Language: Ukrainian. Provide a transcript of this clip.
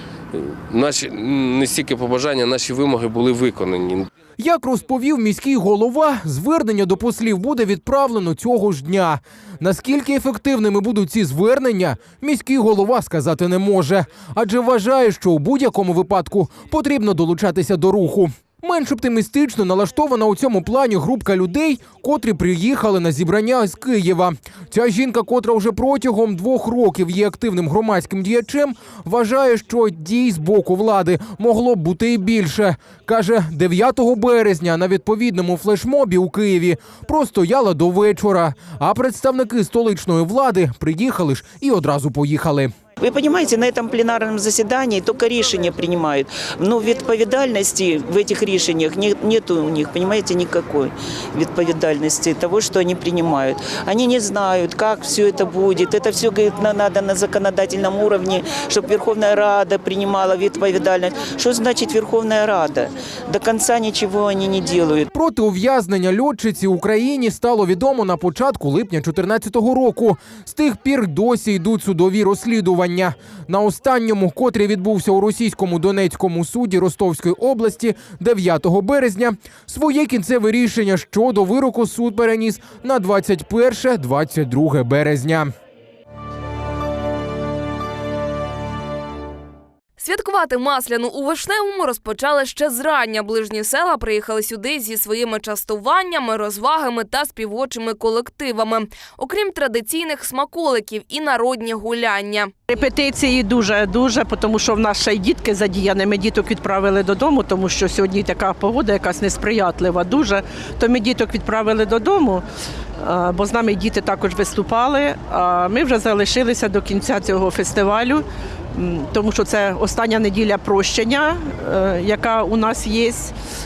е, наші не стільки побажання, наші вимоги були виконані. Як розповів міський голова, звернення до послів буде відправлено цього ж дня. Наскільки ефективними будуть ці звернення, міський голова сказати не може, адже вважає, що у будь-якому випадку потрібно долучатися до руху. Менш оптимістично налаштована у цьому плані групка людей, котрі приїхали на зібрання з Києва. Ця жінка, котра вже протягом двох років є активним громадським діячем, вважає, що дій з боку влади могло б бути і більше. Каже, 9 березня на відповідному флешмобі у Києві простояла до вечора. А представники столичної влади приїхали ж і одразу поїхали. Вы понимаете, на этом пленарном засіданні только рішення принимают. Но відповідальності в этих решениях нет у них, понимаете, никакой відповідальності того, что они принимают. Они не знают, как все это будет. Это все говорит надо на законодательному уровне, щоб Верховная Рада принимала відповідальність. Що значить Верховная Рада? До конца ничего вони не делают. Проти ув'язнення льотчиці Україні стало відомо на початку липня 2014 року. З тих пір досі йдуть судові розслідування. На останньому, котрий відбувся у російському Донецькому суді Ростовської області 9 березня, своє кінцеве рішення щодо вироку суд переніс на 21-22 березня. Святкувати масляну у Вишневому розпочали ще зрання. Ближні села приїхали сюди зі своїми частуваннями, розвагами та співочими колективами. Окрім традиційних смаколиків і народні гуляння. Репетиції дуже дуже, тому що в нас ще й дітки задіяні. Ми діток відправили додому, тому що сьогодні така погода якась несприятлива. Дуже то ми діток відправили додому, бо з нами діти також виступали. А ми вже залишилися до кінця цього фестивалю, тому що це остання неділя прощення, е, яка у нас є.